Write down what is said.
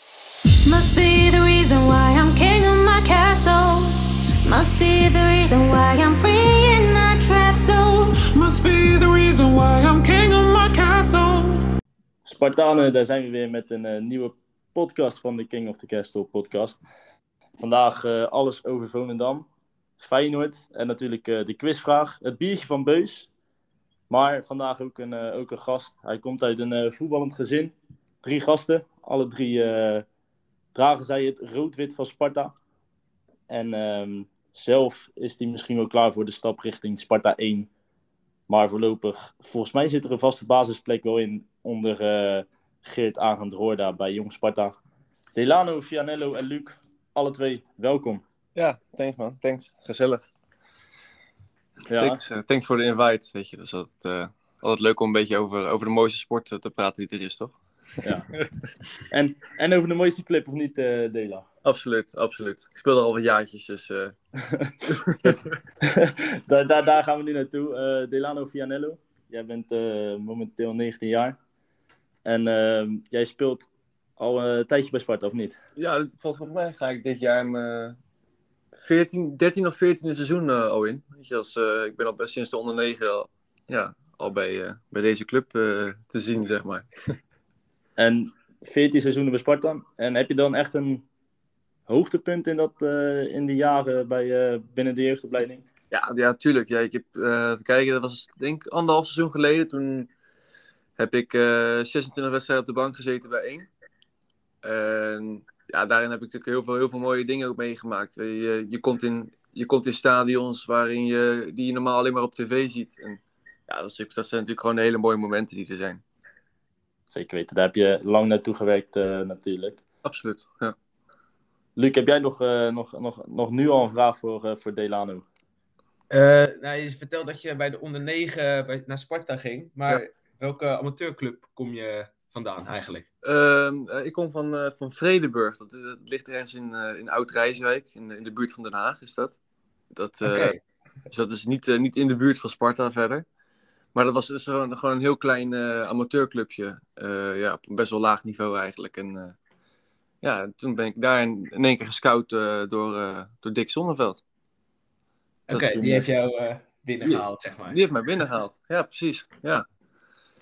Must be the reason why I'm king of my castle. Must be the reason why I'm free in trap zone. Must be the reason why I'm king of my castle. Spartanen, daar zijn we weer met een eh, nieuwe podcast van de King of the Castle podcast. Vandaag eh, alles over Volendam, Feyenoord en natuurlijk eh, de quizvraag, het biertje van Beus. Maar vandaag ook een, eh, ook een gast. Hij komt uit een eh, voetballend gezin. Drie gasten, alle drie eh, dragen zij het rood-wit van Sparta. En ehm, zelf is hij misschien wel klaar voor de stap richting Sparta 1. Maar voorlopig, volgens mij zit er een vaste basisplek wel in onder Geert Agent Roorda bij Jong Sparta. Delano, Vianello en Luc, alle twee welkom. Ja, thanks man. Thanks. Gezellig. Ja, Thanks, eh, thanks voor de invite. Weet je, dat is altijd, eh, altijd leuk om een beetje over, over de mooiste sport eh, te praten die er is, toch? ja. En, en over de mooiste clip, of niet, eh Dela? Absoluut, absoluut. Ik speel er al wat jaartjes, dus eh, daar, daar, daar gaan we nu naartoe. Eh, Delano Vianello, jij bent eh, momenteel 19 jaar. En ehm, jij speelt al een tijdje bij Sparta, of niet? ja, volgens mij ga ik dit jaar mijn 14, 13 of 14e seizoen eh, al in. Weet je, als, eh, ik ben al best sinds de onder 9 al, ja, al bij, eh, bij deze club eh, te zien, zeg maar. En 14 seizoenen bij Sparta. En heb je dan echt een hoogtepunt in, dat, eh, in die jaren bij, eh, binnen de jeugdopleiding? Ja, ja, tuurlijk. Ja, ik heb, eh, even kijken, dat was denk ik anderhalf seizoen geleden. Toen heb ik eh 26 wedstrijden op de bank gezeten bij één. En ja, daarin heb ik natuurlijk heel veel, heel veel mooie dingen ook meegemaakt. Je, je, komt in, je komt in stadions waarin je, die je normaal alleen maar op tv ziet. En ja, dat, is, natuurlijk- dat zijn natuurlijk gewoon hele mooie momenten die er zijn. Zeker weten, daar heb je lang naartoe gewerkt eh, natuurlijk. Absoluut, ja. Luc, heb jij nog, eh, nog, nog, nog nu al een vraag voor, eh, voor Delano? Eh, nou, je vertelt dat je bij de onder 9 bij, naar Sparta ging. Maar welke amateurclub kom je vandaan eigenlijk? Ehm, eh, ik kom van, eh, van Vredeburg. Dat, eh, dat ligt ergens in, eh, in Oud-Rijswijk, in, de- in de buurt van Den Haag is dat. dat eh, Oké. Dus dat is niet, niet in de buurt van Sparta verder. Maar dat was dus gewoon, gewoon een heel klein eh, amateurclubje. eh, ja, op een best wel laag niveau eigenlijk. En eh, ja, toen ben ik daar in, in één keer gescout eh, door, eh, door Dick Zonneveld. Oké, die heeft jou eh, binnengehaald, zeg maar. Die heeft mij binnengehaald. Ja, precies. Ja.